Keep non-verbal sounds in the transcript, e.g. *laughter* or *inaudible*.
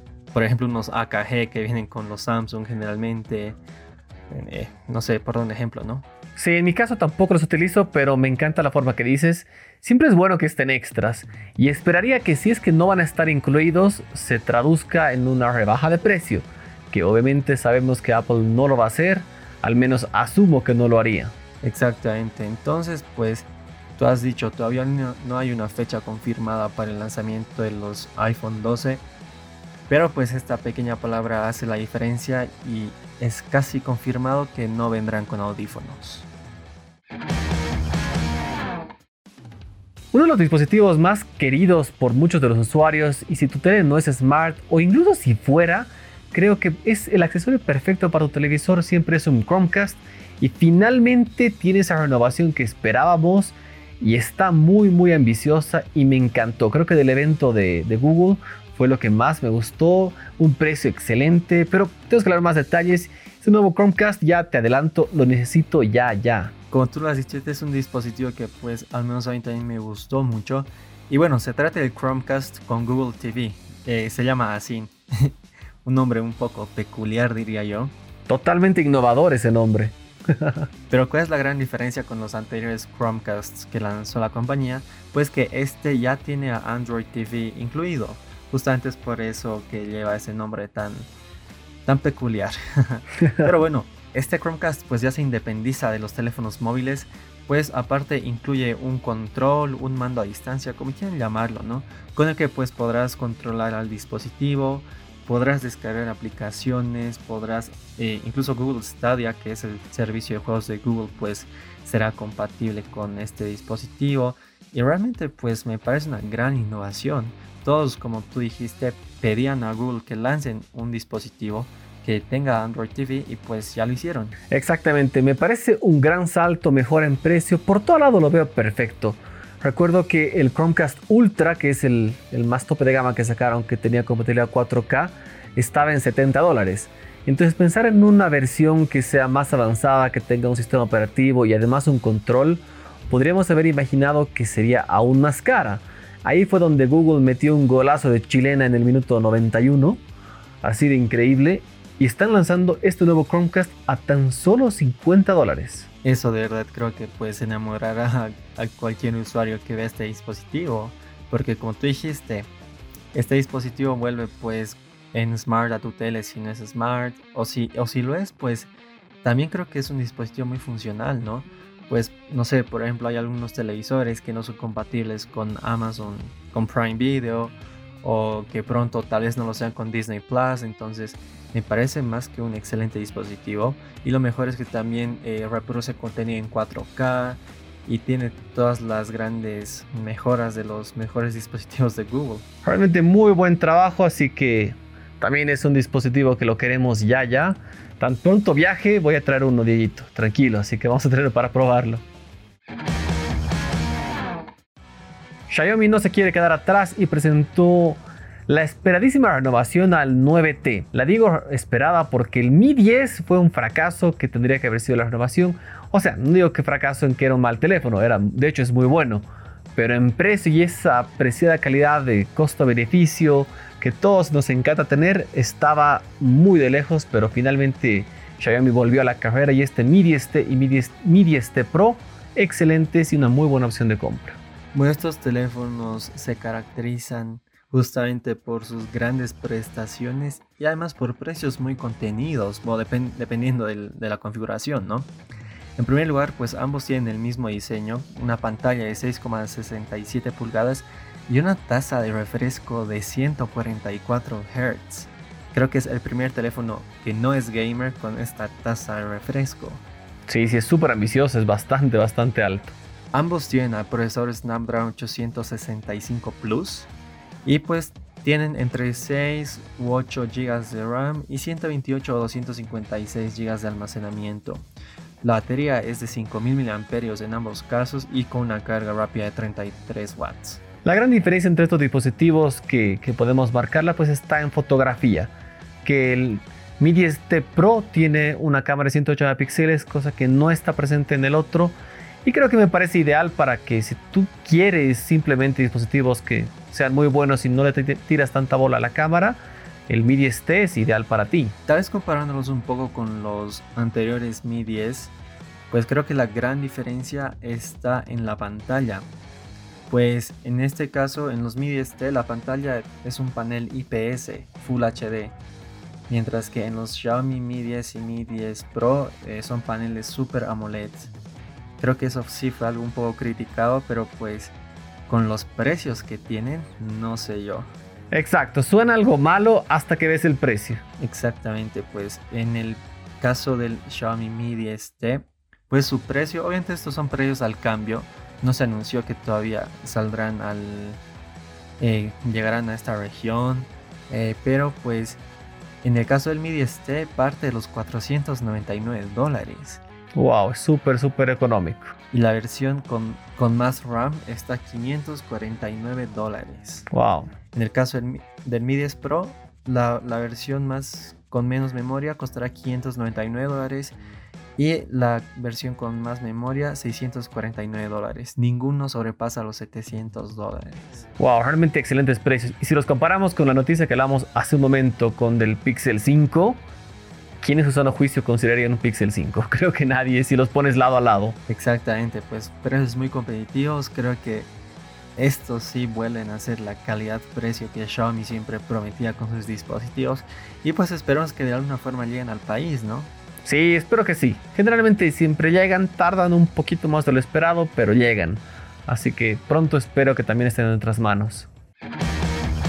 por ejemplo, unos AKG que vienen con los Samsung generalmente. Eh, no sé, por un ejemplo, ¿no? Sí, en mi caso tampoco los utilizo, pero me encanta la forma que dices. Siempre es bueno que estén extras y esperaría que si es que no van a estar incluidos, se traduzca en una rebaja de precio, que obviamente sabemos que Apple no lo va a hacer, al menos asumo que no lo haría. Exactamente, entonces pues tú has dicho, todavía no, hay una fecha confirmada para el lanzamiento de los iPhone 12, pero pues esta pequeña palabra hace la diferencia y es casi confirmado que no vendrán con audífonos. Uno de los dispositivos más queridos por muchos de los usuarios y si tu tele no es smart o incluso si fuera, creo que es el accesorio perfecto para tu televisor siempre es un Chromecast y finalmente tiene esa renovación que esperábamos y está muy muy ambiciosa y me encantó. Creo que del evento de, Google fue lo que más me gustó, un precio excelente, pero tengo que hablar más detalles. Este nuevo Chromecast ya te adelanto, lo necesito ya ya. Como tú lo has dicho, este es un dispositivo que pues al menos a mí también me gustó mucho. Y bueno, se trata del Chromecast con Google TV. Eh, se llama así. *laughs* un nombre un poco peculiar diría yo. Totalmente innovador ese nombre. Pero ¿cuál es la gran diferencia con los anteriores Chromecasts que lanzó la compañía? Pues que este ya tiene a Android TV incluido. Justamente es por eso que lleva ese nombre tan, tan peculiar. *laughs* Pero bueno, este Chromecast pues ya se independiza de los teléfonos móviles, pues aparte incluye un control, un mando a distancia, como quieran llamarlo, ¿no? Con el que pues podrás controlar al dispositivo, podrás descargar aplicaciones, podrás, eh, incluso Google Stadia, que es el servicio de juegos de Google, pues será compatible con este dispositivo. Y realmente pues me parece una gran innovación. Todos, como tú dijiste, pedían a Google que lancen un dispositivo que tenga Android TV y pues ya lo hicieron. Exactamente, me parece un gran salto, mejor en precio, por todo lado lo veo perfecto. Recuerdo que el Chromecast Ultra, que es el, más tope de gama que sacaron, que tenía compatibilidad 4K, estaba en 70 dólares. Entonces pensar en una versión que sea más avanzada, que tenga un sistema operativo y además un control, podríamos haber imaginado que sería aún más cara. Ahí fue donde Google metió un golazo de chilena en el minuto 91, así de increíble, y están lanzando este nuevo Chromecast a tan solo 50 dólares. Eso de verdad creo que puedes enamorar a, cualquier usuario que vea este dispositivo. Porque como tú dijiste, este dispositivo vuelve pues en smart a tu tele si no es smart. O si, o si lo es, pues también creo que es un dispositivo muy funcional, ¿no? Pues no sé, por ejemplo hay algunos televisores que no son compatibles con Amazon, con Prime Video. O que pronto tal vez no lo sean con Disney Plus. Entonces me parece más que un excelente dispositivo y lo mejor es que también eh, reproduce contenido en 4K y tiene todas las grandes mejoras de los mejores *laughs* dispositivos de Google. Realmente muy buen trabajo, así que también es un dispositivo que lo queremos ya ya. Tan pronto viaje voy a traer uno, Dieguito, tranquilo, así que vamos a traerlo para probarlo. Xiaomi no se quiere quedar atrás y presentó la esperadísima renovación al 9T. La digo esperada porque el Mi 10 fue un fracaso que tendría que haber sido la renovación. O sea, no digo que fracaso en que era un mal teléfono, era, de hecho es muy bueno. Pero en precio y esa apreciada calidad de costo-beneficio que todos nos encanta tener, estaba muy de lejos, pero finalmente Xiaomi volvió a la carrera y este Mi 10T y Mi 10, Mi 10T Pro, excelentes y una muy buena opción de compra. Bueno, estos teléfonos se caracterizan justamente por sus grandes prestaciones y además por precios muy contenidos, dependiendo de la configuración, ¿no? En primer lugar, pues ambos tienen el mismo diseño, una pantalla de 6,67 pulgadas y una tasa de refresco de 144 Hz. Creo que es el primer teléfono que no es gamer con esta tasa de refresco. Sí, sí, es súper ambicioso, es bastante, bastante alto. Ambos tienen el procesador Snapdragon 865 Plus, y pues tienen entre 6 u 8 GB de RAM y 128 o 256 GB de almacenamiento. La batería es de 5000 mAh en ambos casos y con una carga rápida de 33 watts. La gran diferencia entre estos dispositivos que, que podemos marcarla pues está en fotografía, que el Mi 10T Pro tiene una cámara de 108 megapíxeles, cosa que no está presente en el otro. Y creo que me parece ideal para que si tú quieres simplemente dispositivos que sean muy buenos y no le tiras tanta bola a la cámara, el Mi 10T es ideal para ti. Tal vez comparándolos un poco con los anteriores Mi 10, pues creo que la gran diferencia está en la pantalla. Pues en este caso, en los Mi 10T, la pantalla es un panel IPS Full HD. Mientras que en los Xiaomi Mi 10 y Mi 10 Pro eh, son paneles Super AMOLED. Creo que eso sí fue algo un poco criticado, pero pues con los precios que tienen, no sé yo. Exacto, suena algo malo hasta que ves el precio. Exactamente, pues en el caso del Xiaomi Mi 10T, pues su precio, obviamente estos son precios al cambio, no se anunció que todavía saldrán al... Eh, llegarán a esta región, eh, pero pues en el caso del Mi 10T parte de los 499 dólares. Wow, súper, súper económico. Y la versión con, con más RAM está a 549 dólares. Wow. En el caso del, del Mi 10 Pro, la, la, versión más con menos memoria costará 599 dólares. Y la versión con más memoria, 649 dólares. Ninguno sobrepasa los 700 dólares. Wow, realmente excelentes precios. Y si los comparamos con la noticia que hablamos hace un momento con del Pixel 5, ¿quién en su sano juicio considerarían un Pixel 5? *laughs* Creo que nadie, si los pones lado a lado. Exactamente, pues precios muy competitivos. Creo que estos sí vuelven a ser la calidad-precio que Xiaomi siempre prometía con sus dispositivos. Y pues esperamos que de alguna forma lleguen al país, ¿no? Sí, espero que sí. Generalmente siempre llegan, tardan un poquito más de lo esperado, pero llegan. Así que pronto espero que también estén en nuestras manos.